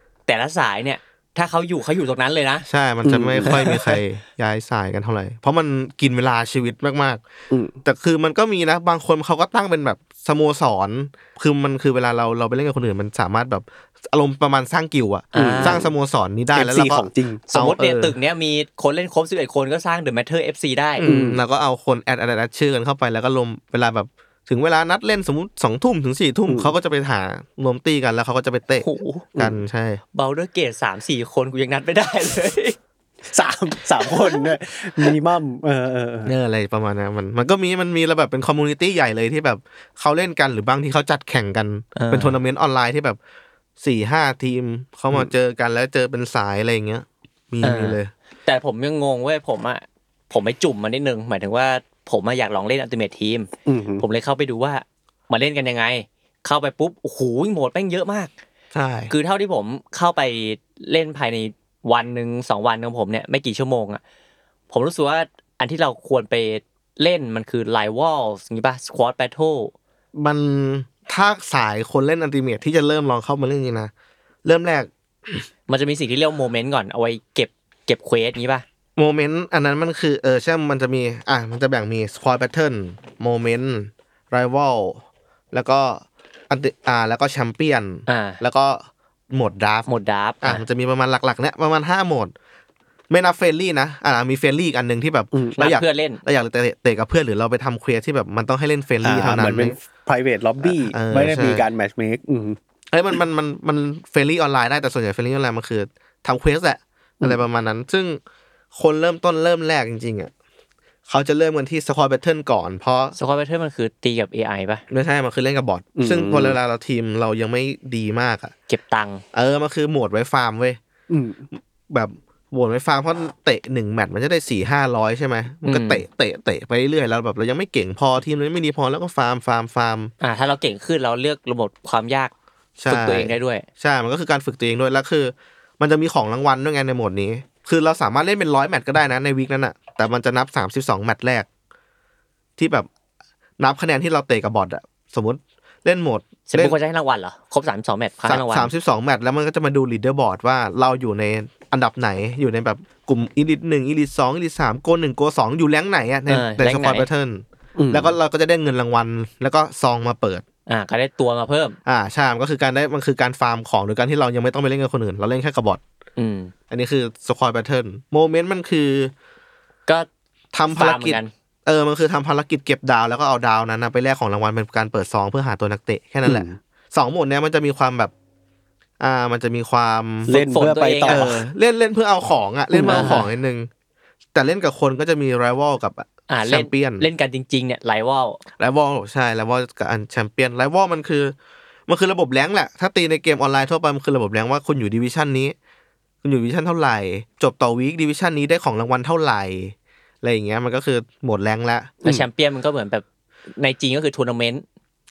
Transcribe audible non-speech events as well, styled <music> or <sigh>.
แต่ละสายเนี่ย ถ้าเขาอยู่เขาอยู่ตรงนั้นเลยนะ ๆใช่มันจะไม่ค่อยมีใครย้ายสายกันเท่าไหร่เพราะมันกินเวลาชีวิตมาก อืม ๆ แต่คือมันก็มีนะบางคนเขาก็ตั้งเป็นแบบสโมสร คือมันคือเวลาเราเราไปเล่นกับคนอื่นมันสามารถแบบอารมณ์ประมาณสร้างกิวอะ อ่า สร้างสโมสรนี้ได้แล้ว FC เราก็ ของจริง สมมติเนี่ย เออ ตึกเนี่ยมีคนเล่นครบ11 คนก็สร้าง The Matter FC ได้ อืมเราก็เอาคนแอดแอดแอดชื่อกันเข้าไปแล้วก็รวมเวลาแบบถึงเวลานัดเล่นสมมติสองทุ่มถึงสี่ทุ่ม อืม เขาก็จะไปหารวมตีกันแล้วเขาก็จะไปเตะ โอ้โห กันใช่ เบลเดอร์เกตสามสี่คนกูยังนัดไม่ได้เลย สามสามคนเนี่ยมินิมัมเออเออเออ เนออะไรประมาณนั้นมันมันก็มีมันมีระแบบเป็นคอมมูนิตี้ใหญ่เลยที่แบบเขาเล่นกันหรือบางที่เขาจัดแข่งกัน เออ เป็นทัวร์นาเมนต์ออนไลน์ที่แบบสี่ห้าทีมเขามาเจอกันแล้วเจอเป็นสายอะไรอย่างเงี้ย มีมีเลย <laughs> แต่ผมยังงงเว้ยผมอ่ะผมไปจุ่มมันนิดนึง หมายถึงว่าผมอะอยากลองเล่นอัลติเมททีม อืม ผมเลยเข้าไปดูว่ามาเล่นกันยังไง เข้าไปปุ๊บโอ้โหโหมดแม่งเยอะมาก ใช่ คือเท่าที่ผมเข้าไปเล่นภายในวันหนึ่งสองวันของผมเนี่ยไม่กี่ชั่วโมงอะผมรู้สึกว่าอันที่เราควรไปเล่นมันคือไลวอลส์งี้ป่ะสควอตแบทเทิล มันถ้าสายคนเล่นอันติเมทที่จะเริ่มลองเข้ามาเล่นจริงๆนะเริ่มแรก มันจะมีสิ่งที่เรียกโมเมนต์ก่อนเอาไว้เก็บเก็บเควสงี้ป่ะ โมเมนต์อันนั้นมันคือเออใช่ มันจะมี อ่ะ มันจะแบ่งมี squad pattern moment rival แล้วก็อันติอ่า แล้วก็แชมเปี้ยน อ่า แล้วก็โหมดดราฟ โหมดดราฟ อ่ะ มันจะมีประมาณหลักๆเนี่ยประมาณห้าโหมด ไม่นับเฟรนลี่นะ อ่ามีเฟรนลี่อีกอันหนึ่งที่แบบเราอยาก เพื่อนเล่น เราอยากเตะเตะกับเพื่อนหรือเราไปทำเควสที่แบบมันต้องให้เล่นเฟรนลี่ อ่า เท่านั้ เหมือน น เป็น private lobby เออ ไม่ได้ ใช่ มีการ match make อืม เอ้ยมันมันมันมันเฟรนลี่ออนไลน์ได้แต่ส่วนใหญ่เฟรนลี่ออนไลน์มันคือทำเควสแหละอะไรประมาณนั้น ซึ่งคนเริ่มต้นเริ่มแรกจริง ๆอ่ะเขาจะเริ่มกันที่สควอตแบทเทิลก่อน เพราะ สควอตแบทเทิลมันคือตีกับ AI ป่ะ ไม่ใช่มันคือเล่นกับบอท อืม ซึ่งพอเวลาเราทีมเรายังไม่ดีมากอ่ะ เก็บตังค์ เออมันคือโหมดไว้ฟาร์มเว้ย อืม แบบโหมดไว้ฟาร์มเพราะเตะหนึ่งแมตช์มันจะได้สี่ห้าร้อยใช่ไหมมันก็เตะเตะเตะไปเรื่อยๆแล้วแบบเรายังไม่เก่งพอทีมเรายังไม่ดีพอแล้วก็ฟาร์มฟาร์มฟาร์ม อ่าถ้าเราเก่งขึ้นเราเลือกระบบความยาก ใช่ ฝึกตัวเองได้ด้วย ใช่ มันก็คือการฝึกตัวเองด้วย แล้วคือ มันจะมีของรางวัลด้วยไงในโหมดนี้ คือเราสามารถเล่นเป็นร้อยแมตช์ก็ได้นะในวีคนั้นอะแต่มันจะนับสามสิบสองแมตช์แรก ที่แบบนับคะแนนที่เราเตะกับบอทอะสมมติเล่นโหมด เสร็จ เล่ ปุ๊ น บก็จะให้รางวัลเหรอ ครบสามสองแมตช์ให้รางวัล สามสิบสองแมตช์แล้วมันก็จะมาดูลีดเดอร์บอร์ดว่าเราอยู่ในอันดับไหน อยู่ในแบบกลุ่มอีลิทหนึ่งอีลิทสองอีลิทสามโกหนึ่งโกสองอยู่แรงไหนอะในในสควอตแพทเทิร์น อืม แล้วก็เราก็จะได้เงินรางวัล แล้วก็ซองมาเปิด อ่าก็ได้ตัวมาเพิ่ม อ่าใช่มันก็คือการได้มันคือการฟาร์มของหรือการที่เรายังไม่ต้องไปเล่นกับคนอื่น เราเล่นแค่กับบอท อืม อันนี้คือสควอตแบทเทิลโมเมนต์มันคือ ก็ ทำภาร ฟมเหมื กิจ อนน เออมันคือทำภารกิจเก็บดาว แล้วก็เอาดาวนั้นนะไปแลกของรางวัลเป็นการเปิดซองเพื่อหาตัวนักเตะแค่นั้นแหละสองโหมดเนี้ยมันจะมีความแบบ อ่ามันจะมีความ เล่นเพื่อไปต่อ เออเล่นเล่นเพื่อเอาของอ่ะเล่นเพื่อเอาของนิดนึง แต่เล่นกับคนก็จะมีไรว a ลกับ อ่า แช เล่น มเปี้ยน เล่นกันจริงๆเนี่ยไลวอล ไรวอลใช่ไรวอลกับอันแชมเปี้ยนไรวอลมันคือ มันคือระบบแรงค์แหละ ถ้าตีในเกมออนไลน์ทั่วไปมันคือระบบแรงค์ว่าคุณอยู่ดิวิชันนี้ คุณอยู่ดิวิชันเท่าไหร่ จบต่อวีคดิวิชันนี้ได้ของรางวัลเท่าไหร่อะไรอย่างเงี้ยมันก็คือโหมดแรงค์ละ แล้วแชมเปี้ยนมันก็เหมือนแบบในจีนก็คือทัวร์นาเมนต์